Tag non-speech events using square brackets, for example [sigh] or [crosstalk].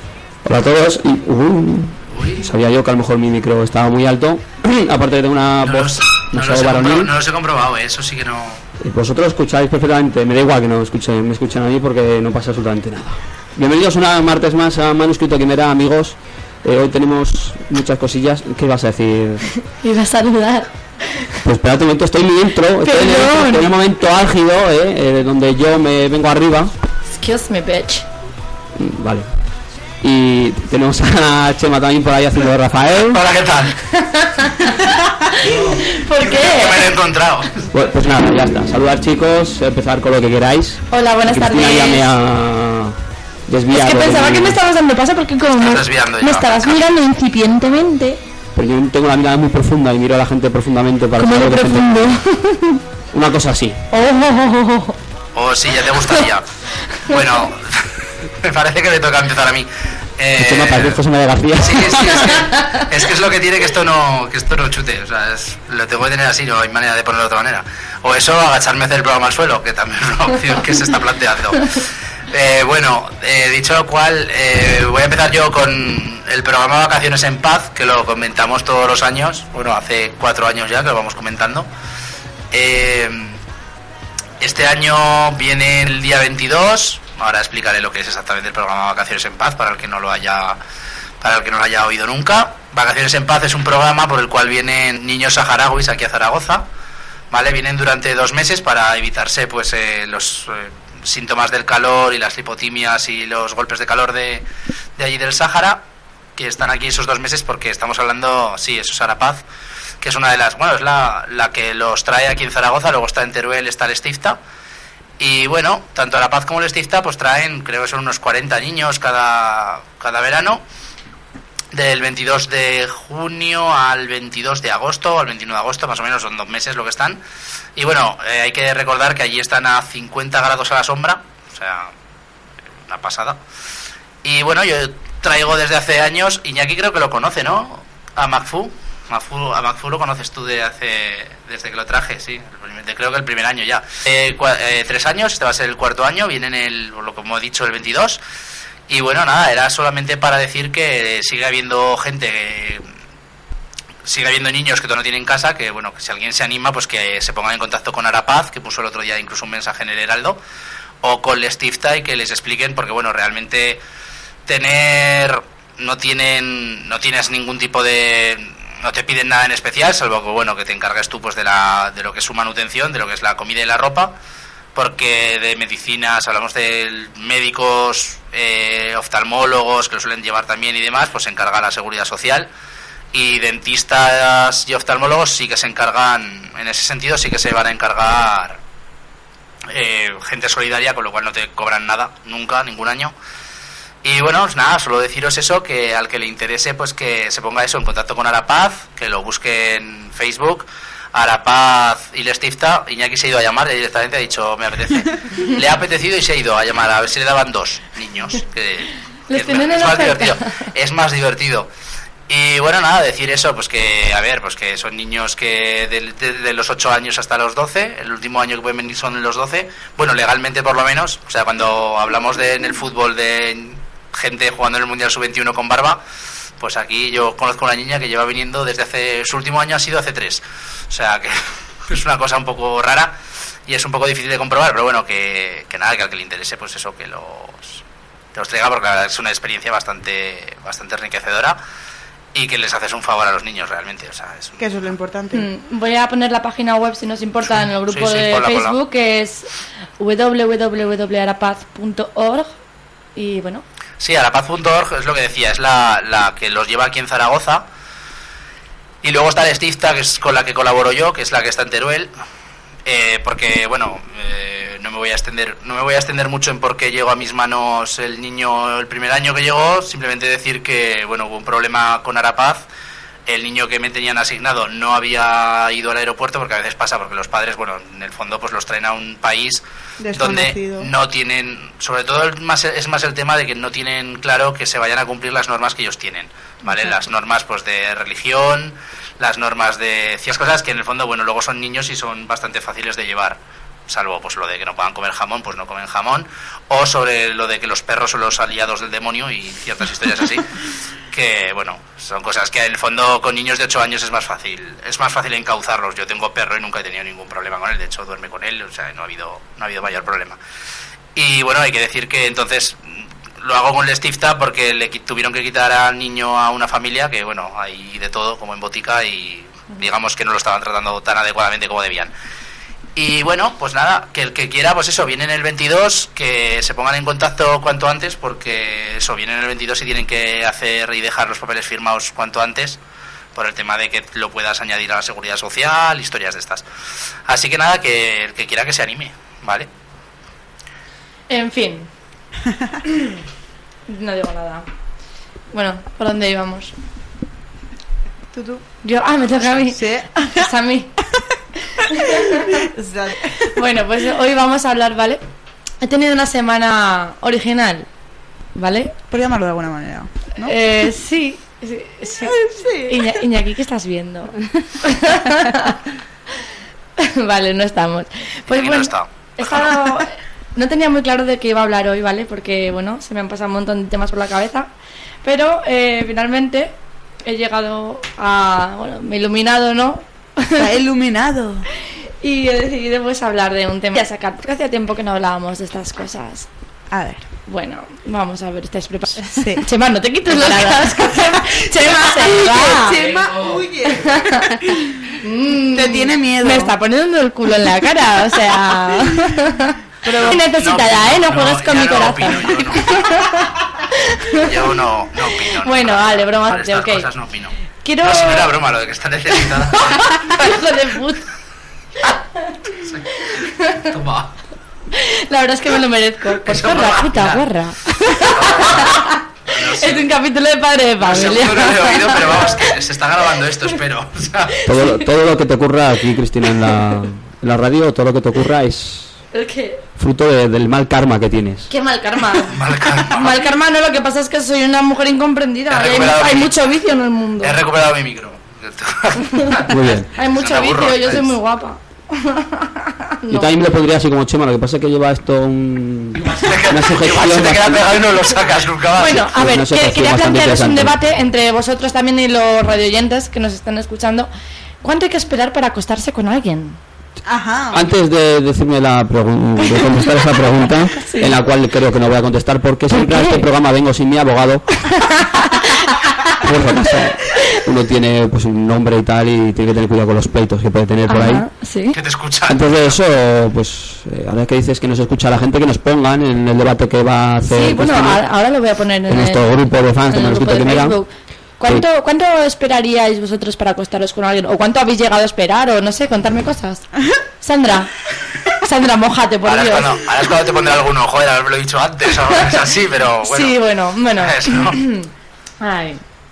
a todos. Y, uh, sabía yo que a lo mejor mi micro estaba muy alto. [clears throat] Aparte de una No voz los, no demasiado los he varonil. compro- no los he comprobado, eh, eso sí que no. Y Vosotros escucháis perfectamente, me da igual que no escuchen, me escuchan a mí porque no pasa absolutamente nada. Bienvenidos una martes más a Manuscrito Quimera, amigos. Eh, hoy tenemos muchas cosillas. ¿Qué vas a decir? Iba a saludar. Pues espérate un momento, estoy en mi intro, estoy en el- en Perdón. el, momento álgido, eh, eh, donde yo me vengo arriba. Excuse me, bitch. Mm, Vale. Y tenemos a Chema también por ahí haciendo de Rafael. Hola, ¿qué tal? ¿Por [laughs] Que me qué? lo he encontrado. Pues, pues nada, ya está. Saludar chicos, empezar con lo que queráis. Hola, buenas Cristina tardes. ya me ha desviado. Es que de pensaba mi- que me estabas dando paso porque como Estás me, desviando ya. me estabas mirando incipientemente, Pero yo tengo la mirada muy profunda y miro a la gente profundamente para como de saber lo que profundo. [laughs] gente- Una cosa así. Oh, oh, oh, oh, O si ya te [laughs] gustaría. Bueno, [laughs] me parece que me toca empezar a mí. Eh, Esto me parece José María García. Sí, sí, sí, es, que, es que es lo que tiene que esto no que esto no chute. O sea, es- lo tengo que tener así, no hay manera de ponerlo de otra manera. O eso, agacharme a hacer el programa al suelo, que también es una opción que se está planteando. Eh, bueno, eh, dicho lo cual, eh, voy a empezar yo con el programa Vacaciones en Paz, que lo comentamos todos los años. Bueno, hace cuatro años ya que lo vamos comentando. Eh, este año viene el día 22. Ahora explicaré lo que es exactamente el programa Vacaciones en Paz para el que no lo haya para el que no lo haya oído nunca. Vacaciones en Paz es un programa por el cual vienen niños saharauis aquí a Zaragoza. ¿Vale? Vienen durante dos meses para evitarse pues eh, los eh, síntomas del calor y las lipotimias y los golpes de calor de, de allí del Sáhara. Que están aquí esos dos meses porque estamos hablando, sí, eso es Arapaz, que es una de las, bueno, es la, la que los trae aquí en Zaragoza, luego está en Teruel, está el Estifta. Y bueno, tanto La Paz como el Estifta pues traen, creo que son unos 40 niños cada, cada verano, del 22 de junio al 22 de agosto, al 21 de agosto más o menos, son dos meses lo que están. Y bueno, eh, hay que recordar que allí están a 50 grados a la sombra, o sea, una pasada. Y bueno, yo traigo desde hace años, Iñaki creo que lo conoce, ¿no? A Macfu. Macfu- a Macfu lo conoces tú de hace, desde que lo traje, sí. el primer- de- creo que el primer año ya. Eh, cua- eh, tres años, este va a ser el cuarto año, viene en el, por lo como he dicho, el 22. Y bueno, nada, era solamente para decir que sigue habiendo gente que sigue habiendo niños que todavía no tienen casa, que bueno, que si alguien se anima, pues que se pongan en contacto con Arapaz, que puso el otro día incluso un mensaje en el Heraldo, o con Lestifta y que les expliquen, porque bueno, realmente tener no tienen no tienes ningún tipo de no te piden nada en especial salvo que bueno que te encargues tú pues de la de lo que es su manutención de lo que es la comida y la ropa porque de medicinas hablamos de médicos eh, oftalmólogos que lo suelen llevar también y demás pues se encarga la seguridad social y dentistas y oftalmólogos sí que se encargan en ese sentido sí que se van a encargar eh, gente solidaria con lo cual no te cobran nada nunca ningún año y bueno, pues nada, solo deciros eso, que al que le interese, pues que se ponga eso en contacto con Arapaz, que lo busque en Facebook, Arapaz y Lestifta, Iñaki se ha ido a llamar, ya directamente ha dicho, me [laughs] apetece. le ha apetecido y se ha ido a llamar, a ver si le daban dos niños. Que, Les que tienen es en más la oferta. divertido, es más divertido. Y bueno, nada, decir eso, pues que, a ver, pues que son niños que del- de, de los 8 años hasta los 12, el último año que pueden venir son los 12, bueno, legalmente por lo menos, o sea, cuando hablamos de, en el fútbol de gente jugando en el Mundial Sub-21 con barba, pues aquí yo conozco una niña que lleva viniendo desde hace, su último año ha sido hace 3, o sea, que [laughs] es una cosa un poco rara y es un poco difícil de comprobar, pero bueno, que, que nada, que al que le interese, pues eso, que los, que los traiga porque la verdad es una experiencia bastante, bastante enriquecedora y que les haces un favor a los niños realmente. O sea, es un- Que eso es lo importante. Mm, Voy a poner la página web si nos importa en el grupo Sí, sí, de ponla, ponla. Facebook, que es www.arapaz.org. Y bueno, Sí, arapaz.org es lo que decía, es la, la que los lleva aquí en Zaragoza. Y luego está el Stifta, que es con la que colaboro yo, que es la que está en Teruel. Eh, porque, bueno, eh, no, me voy a extender, no me voy a extender mucho en por qué llegó a mis manos el niño el primer año que llegó. Simplemente decir que, bueno, hubo un problema con Arapaz. El niño que me tenían asignado no había ido al aeropuerto, porque a veces pasa, porque los padres, bueno, en el fondo, pues los traen a un país donde Desconocido. no tienen, sobre todo el más, es más el tema de que no tienen claro que se vayan a cumplir las normas que ellos tienen, ¿vale? Las normas pues de religión, las normas de ciertas cosas que en el fondo, bueno, luego son niños y son bastante fáciles de llevar. salvo pues lo de que no puedan comer jamón, pues no comen jamón, o sobre lo de que los perros son los aliados del demonio y ciertas historias así, que bueno, son cosas que en el fondo con niños de 8 años es más fácil, es más fácil encauzarlos. Yo tengo perro y nunca he tenido ningún problema con él, de hecho duerme con él, o sea, no ha habido, no ha habido mayor problema. Y bueno, hay que decir que entonces mm, lo hago con el Steve Tab porque le qui- tuvieron que quitar al niño a una familia que, bueno, hay de todo, como en botica, y digamos que no lo estaban tratando tan adecuadamente como debían. Y bueno, pues nada, que el que quiera, pues eso, vienen el 22, que se pongan en contacto cuanto antes, porque eso, vienen el 22 y tienen que hacer y dejar los papeles firmados cuanto antes, por el tema de que lo puedas añadir a la seguridad social, historias de estas. Así que nada, que el que quiera que se anime, ¿vale? En fin. No digo nada. Bueno, ¿por dónde íbamos? Tú, tú. Yo, ah, me toca a mí. Sí. [laughs] [laughs] Es a mí. O sea, Bueno, pues hoy vamos a hablar, ¿vale? He tenido una semana original, ¿vale? por llamarlo de alguna manera. ¿no? Eh, [laughs] sí, sí, sí. Iña- Iñaki, ¿qué estás viendo? [laughs] vale, no estamos. Pues Iñaki no bueno, está. he estado- [laughs] no tenía muy claro de qué iba a hablar hoy, ¿vale? Porque, bueno, se me han pasado un montón de temas por la cabeza. Pero eh, finalmente he llegado a. Bueno, me he iluminado, ¿no? [laughs] Está iluminado. Y he decidido pues hablar de un tema que voy a sacar, porque hacía tiempo que no hablábamos de estas cosas. A ver. Bueno, vamos a ver, ¿estáis preparados? Sí. [laughs] Chema, no te quites los [laughs] cascos. Chema, [laughs] Chema se va. Ah, oh. Chema huye. Te tiene miedo. Me está poniendo el culo en la cara, o sea... [laughs] Pero necesitada, opino, ¿eh? No juegues ya con mi no corazón. opino, yo, [laughs] no. Yo no, no opino. Bueno, nunca. vale, broma, Para estas ok. cosas no opino. Quiero... No, si no era [laughs] broma lo de que está necesitada. Hijo de puta. Toma. La verdad es que me lo merezco. [laughs] Pues Eso me va gorra, a puta, tirar. gorra. No sé. Es un capítulo de padre de No sé, familia. seguro no lo he oído, pero [laughs] vamos, que se está grabando esto, espero. [laughs] O sea, [laughs] Todo, lo- todo lo que te ocurra aquí, Cristina, en la, en la radio, todo lo que te ocurra es ¿El qué? fruto de- del mal karma que tienes. Qué mal karma. [laughs] mal karma. Mal karma no, lo que pasa es que soy una mujer incomprendida. He Hay, recuperado hay mi- mucho vicio en el mundo. He recuperado mi micro. Muy bien. Hay me mucho aburro, ¿eh? vicio, yo soy ¿sabes? [laughs] [laughs] muy guapa. Yo también me lo pondría así como Chema, lo que pasa es que lleva esto un... una Igual se sujeción te queda bastante- pegado y no lo sacas nunca más. Bueno, a Pues ver, no sé, que- pues, quería bastante plantearos un interesante. debate entre vosotros también y los radioyentes que nos están escuchando. ¿Cuánto hay que esperar para acostarse con alguien? Ajá. Antes de decirme la pregun- de contestar esa [laughs] pregunta, en la cual creo que no voy a contestar porque siempre a qué? este programa vengo sin mi [laughs] abogado. Por lo que sea, uno tiene pues un nombre y tal y tiene que tener cuidado con los pleitos que puede tener por ahí. Ajá, sí. ¿eh? Que te escuchan. Antes de eso, pues eh, ahora que dices que nos escucha la gente, que nos pongan en el debate que va a hacer Sí, bueno, Cristina ahora ahora lo voy a poner en, Pues, en nuestro el, grupo de fans de en el Manuscrito grupo de Quimera. Facebook. ¿Cuánto, ¿Cuánto esperaríais vosotros para acostaros con alguien? ¿O cuánto habéis llegado a esperar? O no sé, [laughs] contarme cosas. Sandra, Sandra, mojate, por Ahora es, Dios. cuando, ahora es cuando te pondré alguno. Joder, haberlo dicho antes o algo así, [laughs] pero bueno. Sí, bueno, bueno. Eso. [clears throat] Ay.